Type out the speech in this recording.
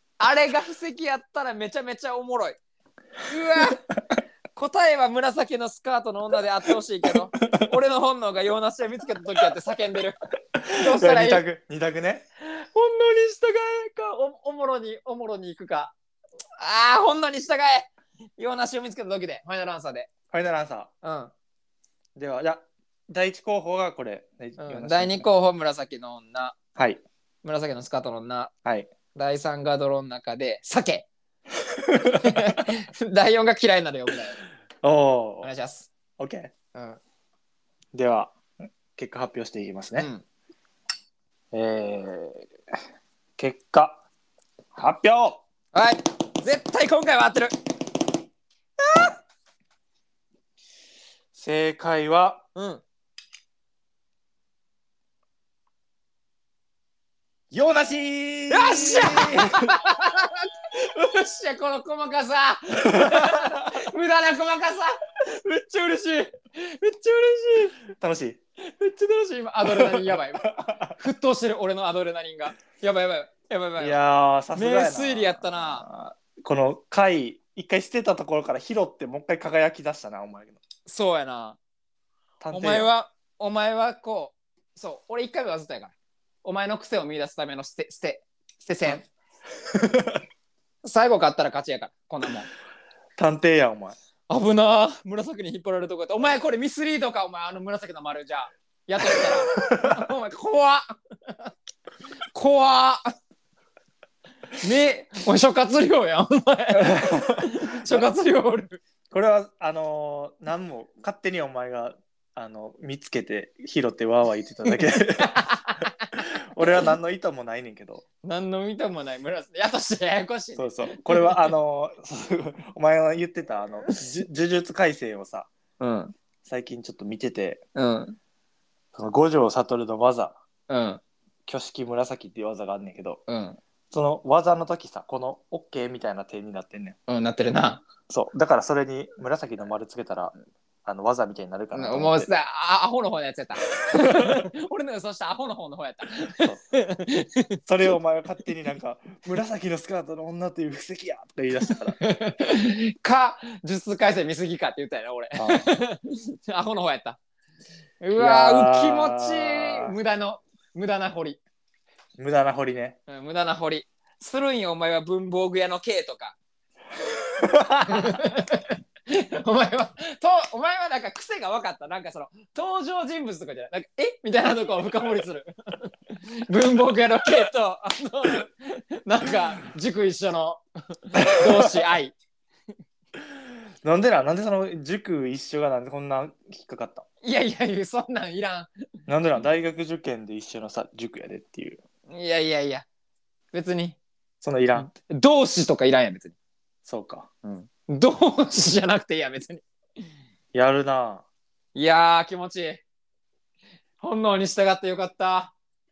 あれが布石やったらめちゃめちゃおもろいうわ答えは紫のスカートの女であってほしいけど俺の本能が洋梨を見つけた時やって叫んでるどうしたらい2い択、二択ね。ほんのに従えかおおもろにおもろに行くかああほんのに従え洋梨を見つけた時でファイナルアンサーでファイナルアンサうんー。では、じゃあ第一候補がこれ。うん第2。候補紫の女はい。紫のスカートの女はい。第3が泥の中で 鮭第4が嫌いになるよみたいなおおお願い。しますオッケー。うん、では、結果発表していきますうね。ん、えー結果発表はい絶対今回は合ってる正解はうん洋梨よっしゃよっしゃこの細か さ無駄な細かさめっちゃ嬉しいめっちゃ嬉しい楽しいめっちゃ楽しい今アドレナリンやばい 今沸騰してる俺のアドレナリンがやばいやばいやばいやばいいやーさすがやな名推理やったなこの回一回捨てたところから拾ってもう一回輝き出したなお前のそうやな探偵お前はお前はこうそう俺一回目はずっとやからお前の癖を見出すための捨て捨て捨て 戦最後勝ったら勝ちやからこんなもん探偵やお前危なー紫に引っ張られるとこやったお前これミスリードかお前あの紫の丸じゃあやってた らお前怖っ 怖っねお前諸葛亮やんお前 諸葛亮おるこれはあのー、何も勝手にお前があの見つけて拾ってわーわー言ってただけ 俺は何の意図もないねんけど何の見たもない紫やとしてややこしいねそうそうこれはあのー お前が言ってたあのじゅ呪術改正をさうん最近ちょっと見ててうんその五条悟の技うん挙式紫っていう技があんねんけどうんその技の時さこの OK みたいな点になってんねんうんなってる なそうだからそれに紫の丸つけたらあの技みたいになるかなとも思うってさあアホの方のやつやった 俺の予想したアホの方の方や ったそれをお前は勝手になんか「紫のスカートの女という布石や!」とか言い出したからか呪術改正見すぎかって言ったよな俺 あーアホの方やった。ういやわーー、浮き持ち無駄の、無駄な掘り。無駄な掘りねうん無駄な掘り。するんよ、お前は文房具屋の刑とか。 お前は、と、お前はなんか癖が分かった。なんかその、登場人物とかじゃない。なんか、えみたいなとこを深掘りする。文房具屋の刑と、あの、なんか、塾一緒の同志愛。なんでななんでその塾一緒がなんでこんな引っかかったいやいやいや、そんなんいらん。なんでな大学受験で一緒のさ塾やでっていういやいやいや、別に。そのいらん、同志とかいらんやん、別に。そうか同志じゃなくていいや別にやるないやー気持ちいい本能に従ってよかった